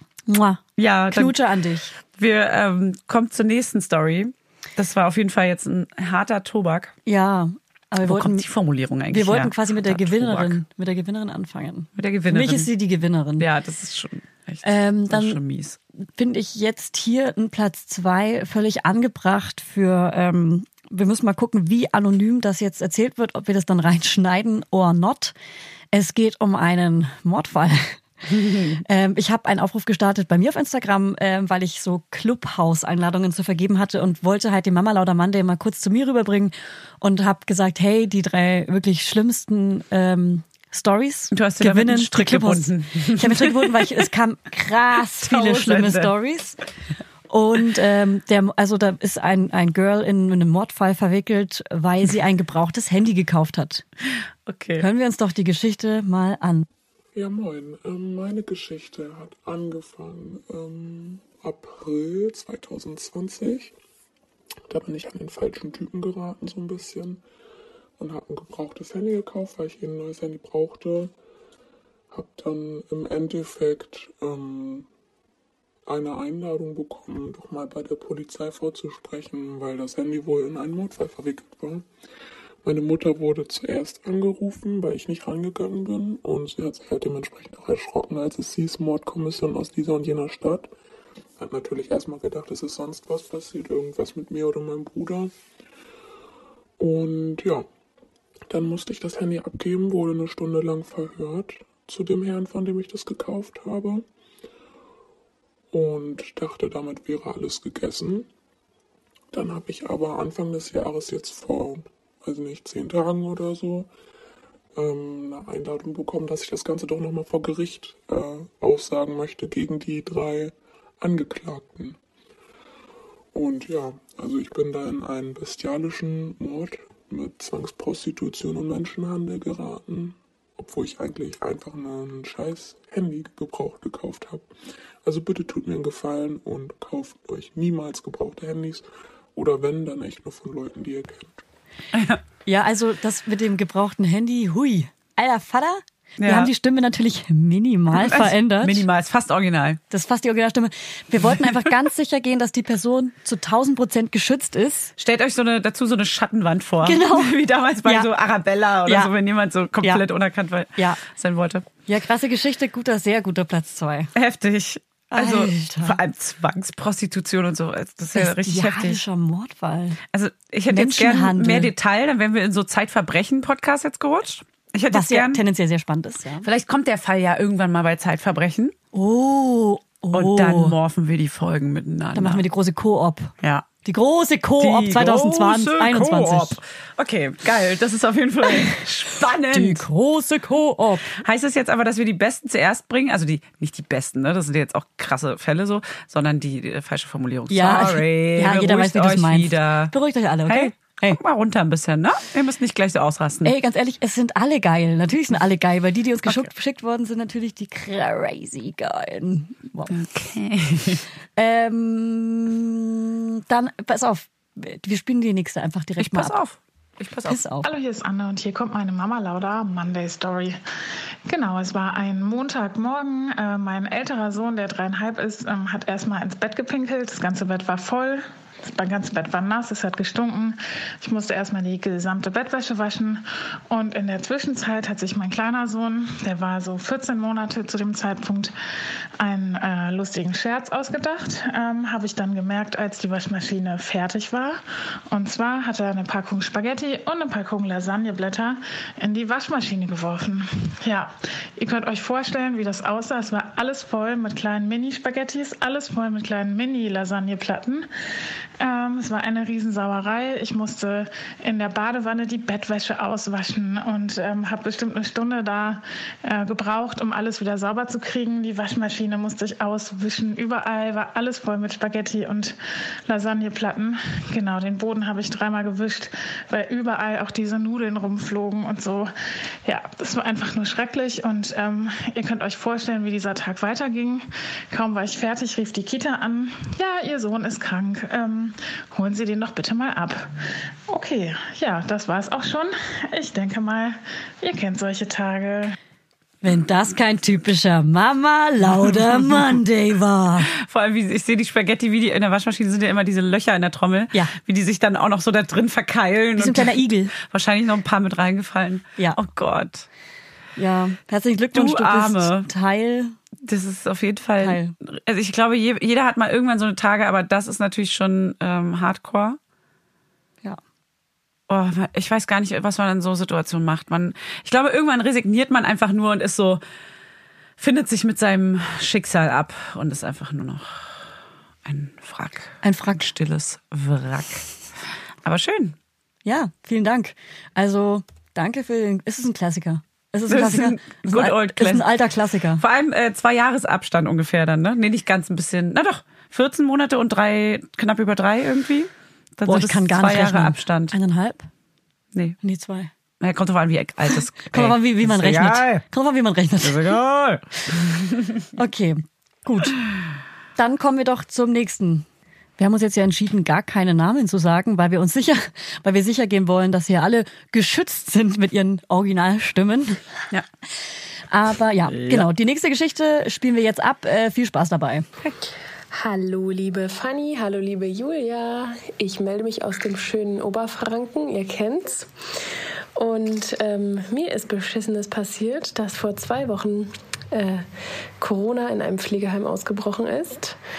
Mua. Ja, Knutsche an dich. Wir ähm, kommen zur nächsten Story. Das war auf jeden Fall jetzt ein harter Tobak. Ja, aber wir Wo wollten, kommt die Formulierung eigentlich wir wollten her? quasi mit der Harter Gewinnerin, Tobak. mit der Gewinnerin anfangen. Mit der Für Gewinnerin. mich ist sie die Gewinnerin. ja, das ist schon echt Ähm, das ist dann- schon mies. Finde ich jetzt hier ein Platz zwei völlig angebracht für, ähm, wir müssen mal gucken, wie anonym das jetzt erzählt wird, ob wir das dann reinschneiden or not. Es geht um einen Mordfall. ähm, ich habe einen Aufruf gestartet bei mir auf Instagram, ähm, weil ich so Clubhouse-Einladungen zu vergeben hatte und wollte halt den Mama Lauder Monday mal kurz zu mir rüberbringen und habe gesagt, hey, die drei wirklich schlimmsten ähm, Stories Du hast gewinnen einen Strick gebunden. Ich habe einen Strick gebunden, weil ich, es kam krass viele schlimme. Stories. Und ähm, der, also da ist ein, ein Girl in einen Mordfall verwickelt, weil sie ein gebrauchtes Handy gekauft hat. Okay. Hören wir uns doch die Geschichte mal an. Ja, moin. Ähm, meine Geschichte hat angefangen im April 2020. Da bin ich an den falschen Typen geraten, so ein bisschen. Und habe ein gebrauchtes Handy gekauft, weil ich eben ein neues Handy brauchte. Hab dann im Endeffekt ähm, eine Einladung bekommen, doch mal bei der Polizei vorzusprechen, weil das Handy wohl in einen Mordfall verwickelt war. Meine Mutter wurde zuerst angerufen, weil ich nicht rangegangen bin und sie hat sich halt dementsprechend auch erschrocken, als es hieß Mordkommission aus dieser und jener Stadt. Hat natürlich erstmal gedacht, es ist sonst was passiert, irgendwas mit mir oder meinem Bruder. Und ja, dann musste ich das Handy abgeben, wurde eine Stunde lang verhört zu dem Herrn, von dem ich das gekauft habe. Und dachte, damit wäre alles gegessen. Dann habe ich aber Anfang des Jahres jetzt vor, also nicht zehn Tagen oder so, ähm, eine Einladung bekommen, dass ich das Ganze doch nochmal vor Gericht äh, aussagen möchte gegen die drei Angeklagten. Und ja, also ich bin da in einen bestialischen Mord mit Zwangsprostitution und Menschenhandel geraten, obwohl ich eigentlich einfach nur ein scheiß Handy gebraucht gekauft habe. Also bitte tut mir einen Gefallen und kauft euch niemals gebrauchte Handys oder wenn, dann echt nur von Leuten, die ihr kennt. Ja, also das mit dem gebrauchten Handy, hui. Alter Vater, wir Ja. haben die Stimme natürlich minimal verändert. Minimal, ist fast original. Das ist fast die Originalstimme. Wir wollten einfach ganz sicher gehen, dass die Person zu 1000 Prozent geschützt ist. Stellt euch so eine, dazu so eine Schattenwand vor. Genau. Wie damals bei Ja. so Arabella oder Ja. so, wenn jemand so komplett Ja. unerkannt war- Ja. sein wollte. Ja, krasse Geschichte, guter, sehr guter Platz zwei. Heftig. Also Alter. vor allem Zwangsprostitution und so. Das ist ja richtig heftig. Mordfall. Also ich hätte jetzt gern mehr Detail, dann wären wir in so Zeitverbrechen-Podcast jetzt gerutscht. Ich hätte Was jetzt ja gern. tendenziell sehr spannend ist, ja. Vielleicht kommt der Fall ja irgendwann mal bei Zeitverbrechen Oh, oh. und dann morphen wir die Folgen miteinander. Dann machen wir die große Koop. ja. Die große Koop Die 2020, große 21. Koop. Okay, geil. Das ist auf jeden Fall spannend. Die große Koop. Heißt es jetzt aber, dass wir die Besten zuerst bringen? Also die, nicht die Besten, ne? Das sind jetzt auch krasse Fälle so, sondern die, die falsche Formulierung. Ja, Sorry. ja jeder weiß, wie euch meinst. Wieder. Beruhigt euch alle, okay? Hey, hey, guck mal runter ein bisschen, ne? Ihr müsst nicht gleich so ausrasten. Ey, ganz ehrlich, es sind alle geil. Natürlich sind alle geil, weil die, die uns geschickt, geschickt worden sind, natürlich die crazy geilen. Wow. Okay. Ähm, dann, pass auf, wir spielen die nächste einfach direkt Ich mal pass ab. auf. Ich pass auf. Pass auf. Hallo, hier ist Anne und hier kommt meine Mama Lauda, Monday Story. Genau, es war ein Montagmorgen. Äh, mein älterer Sohn, der dreieinhalb ist, ähm, hat erstmal ins Bett gepinkelt. Das ganze Bett war voll. Mein ganzes Bett war nass, es hat gestunken. Ich musste erstmal die gesamte Bettwäsche waschen. Und in der Zwischenzeit hat sich mein kleiner Sohn, der war so 14 Monate zu dem Zeitpunkt, einen äh, lustigen Scherz ausgedacht. Ähm, Habe ich dann gemerkt, als die Waschmaschine fertig war. Und zwar hat er eine Packung Spaghetti und eine Packung Lasagneblätter in die Waschmaschine geworfen. Ja, ihr könnt euch vorstellen, wie das aussah. Es war alles voll mit kleinen Mini-Spaghettis, alles voll mit kleinen Mini-Lasagneplatten. Ähm, es war eine Riesensauerei. Ich musste in der Badewanne die Bettwäsche auswaschen und ähm, habe bestimmt eine Stunde da äh, gebraucht, um alles wieder sauber zu kriegen. Die Waschmaschine musste ich auswischen. Überall war alles voll mit Spaghetti und Lasagneplatten. Genau, den Boden habe ich dreimal gewischt, weil überall auch diese Nudeln rumflogen und so. Ja, das war einfach nur schrecklich und ähm, ihr könnt euch vorstellen, wie dieser Tag weiterging. Kaum war ich fertig, rief die Kita an. Ja, ihr Sohn ist krank. Ähm, holen Sie den doch bitte mal ab. Okay, ja, das war es auch schon. Ich denke mal, ihr kennt solche Tage. Wenn das kein typischer Mama Lauda Monday war. Vor allem, wie ich sehe die Spaghetti, wie die in der Waschmaschine sind ja immer diese Löcher in der Trommel. Ja. Wie die sich dann auch noch so da drin verkeilen. Wie so ein kleiner Igel. Wahrscheinlich noch ein paar mit reingefallen. Ja. Oh Gott. Ja, herzlichen Glückwunsch, Du du, bist Arme. Teil. Das ist auf jeden Fall. Teil. Also ich glaube, je- jeder hat mal irgendwann so eine Tage, aber das ist natürlich schon ähm, Hardcore. Ja. Oh, ich weiß gar nicht, was man in so Situationen macht. Man, ich glaube, irgendwann resigniert man einfach nur und ist so, findet sich mit seinem Schicksal ab und ist einfach nur noch ein Wrack. Ein Frack. Stilles Wrack. Aber schön. Ja, vielen Dank. Also, danke für den. Ist es ein Klassiker? Ist es ein Das ist ein Ist good old Ist ein Classic. alter Klassiker. Vor allem äh, zwei Jahresabstand ungefähr dann, ne? Nee, nicht ganz ein bisschen. Na doch, 14 Monate und drei, knapp über drei irgendwie. Dann Boah, ich kann gar zwei nicht Jahre rechnen. Abstand. Eineinhalb? Nee. Nee, zwei. Na, kommt drauf an, wie alt es Kommt drauf an, wie, wie man ist rechnet. Egal. Kommt drauf an, wie man rechnet. Ist egal. Okay, gut. Dann kommen wir doch zum nächsten. Wir haben uns jetzt ja entschieden, gar keine Namen zu sagen, weil wir uns sicher, weil wir sicher gehen wollen, dass hier alle geschützt sind mit ihren Originalstimmen. Ja. Aber ja, genau. Die nächste Geschichte spielen wir jetzt ab. Äh, viel Spaß dabei. Hallo liebe Fanny, hallo liebe Julia. Ich melde mich aus dem schönen Oberfranken, ihr kennt's. Und ähm, mir ist Beschissenes passiert, dass vor zwei Wochen äh, Corona in einem Pflegeheim ausgebrochen ist